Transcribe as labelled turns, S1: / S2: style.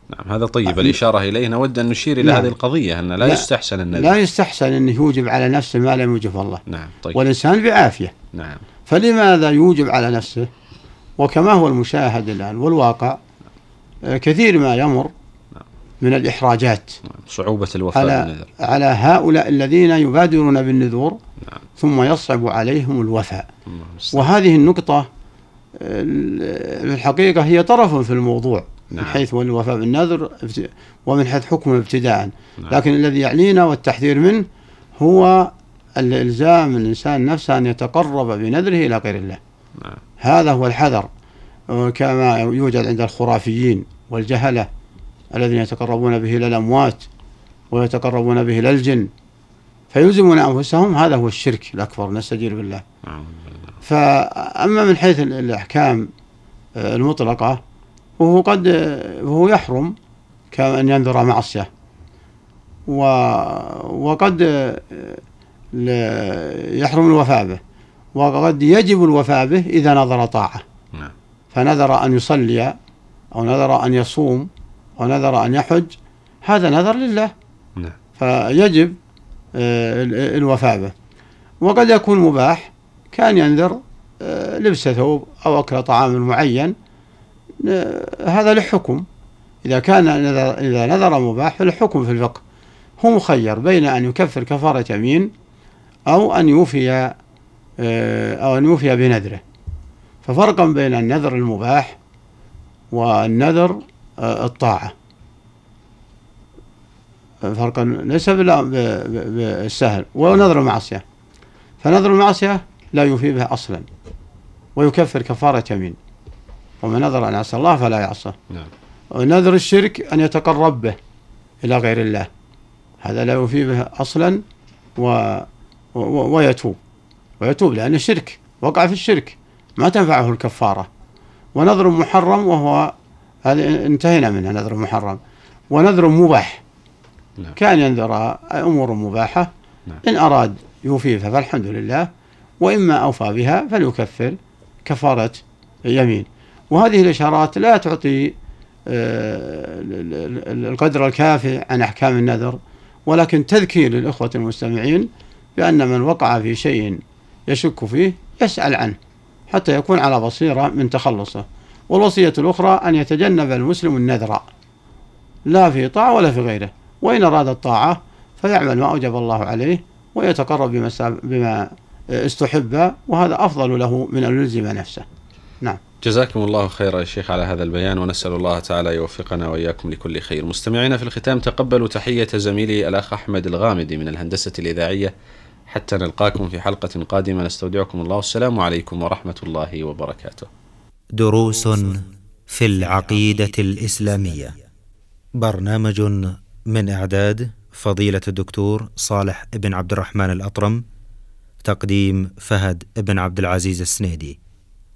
S1: نعم هذا طيب الإشارة إليه. نود أن نشير إلى
S2: نعم.
S1: هذه القضية أن لا,
S2: لا.
S1: يستحسن النذر
S2: لا يستحسن انه يوجب على نفسه ما لم يوجب الله.
S1: نعم طيب.
S2: والإنسان بعافية.
S1: نعم.
S2: فلماذا يوجب على نفسه؟ وكما هو المشاهد الآن والواقع آه، كثير ما يمر من الإحراجات
S1: صعوبة الوفاء
S2: على
S1: بالنذر.
S2: على هؤلاء الذين يبادرون بالنذور
S1: نعم.
S2: ثم يصعب عليهم الوفاء.
S1: المستعان.
S2: وهذه النقطة ال- في الحقيقة هي طرف في الموضوع. من
S1: نعم.
S2: حيث هو الوفاء بالنذر ومن حيث حكمه ابتداء
S1: نعم.
S2: لكن الذي يعنينا والتحذير منه هو الإلزام الإنسان نفسه أن يتقرب بنذره إلى غير الله
S1: نعم.
S2: هذا هو الحذر كما يوجد عند الخرافيين والجهلة الذين يتقربون به إلى الأموات ويتقربون به إلى الجن فيلزمون أنفسهم هذا هو الشرك الأكبر نستجير بالله
S1: نعم.
S2: فأما من حيث ال- الأحكام آه، المطلقة وهو قد وهو يحرم كأن ينذر معصية. و وقد يحرم الوفاء به. وقد يجب الوفاء به إذا نظر طاعة.
S1: نعم.
S2: فنذر أن يصلي أو نذر أن يصوم أو نذر أن يحج هذا نذر لله.
S1: نعم.
S2: فيجب آه، ال- الوفاء به. وقد يكون مباح كأن ينذر آه، لبس ثوب أو أكل طعام معين هذا لحكم إذا كان إذا نذر مباح فالحكم في الفقه. هو مخير بين أن يكفر كفارة يمين أو أن يوفي آه، أو أن يوفي بنذره. ففرقا بين النذر المباح والنذر آه، الطاعة. فرقا ليس بالسهل. ونذر المعصية فنذر المعصية لا يوفي به أصلا. ويكفر كفارة يمين. ومن نذر أن يعصى الله فلا يعصى.
S1: نعم.
S2: ونذر الشرك أن يتقرب به إلى غير الله. هذا لا يوفي به أصلا و... و... ويتوب. ويتوب لأن الشرك وقع في الشرك. ما تنفعه الكفارة. ونذر محرم وهو هذا انتهينا منه نذر محرم. ونذر مباح.
S1: نعم.
S2: كان ينذر أمور مباحة.
S1: نعم.
S2: إن أراد يوفيها فالحمد لله. وإما أوفى بها فليكفر. كفارة يمين. وهذه الإشارات لا تعطي آه، ال- ال- ال- القدر الكافي عن أحكام النذر ولكن تذكير للإخوة المستمعين بأن من وقع في شيء يشك فيه يسأل عنه حتى يكون على بصيرة من تخلصه. والوصية الأخرى أن يتجنب المسلم النذر لا في طاعة ولا في غيره وإن أراد الطاعة فيعمل ما أوجب الله عليه ويتقرب بما بما استحب وهذا أفضل له من أن يلزم نفسه.
S1: جزاكم الله خيرا يا شيخ على هذا البيان ونسأل الله تعالى يوفقنا وإياكم لكل خير. مستمعينا في الختام تقبلوا تحية زميلي الأخ أحمد الغامدي من الهندسة الإذاعية. حتى نلقاكم في حلقة قادمة نستودعكم الله. والسلام عليكم ورحمة الله وبركاته.
S3: دروس في العقيدة الإسلامية. برنامج من إعداد فضيلة الدكتور صالح بن عبد الرحمن الأطرم تقديم فهد بن عبد العزيز السنيدي.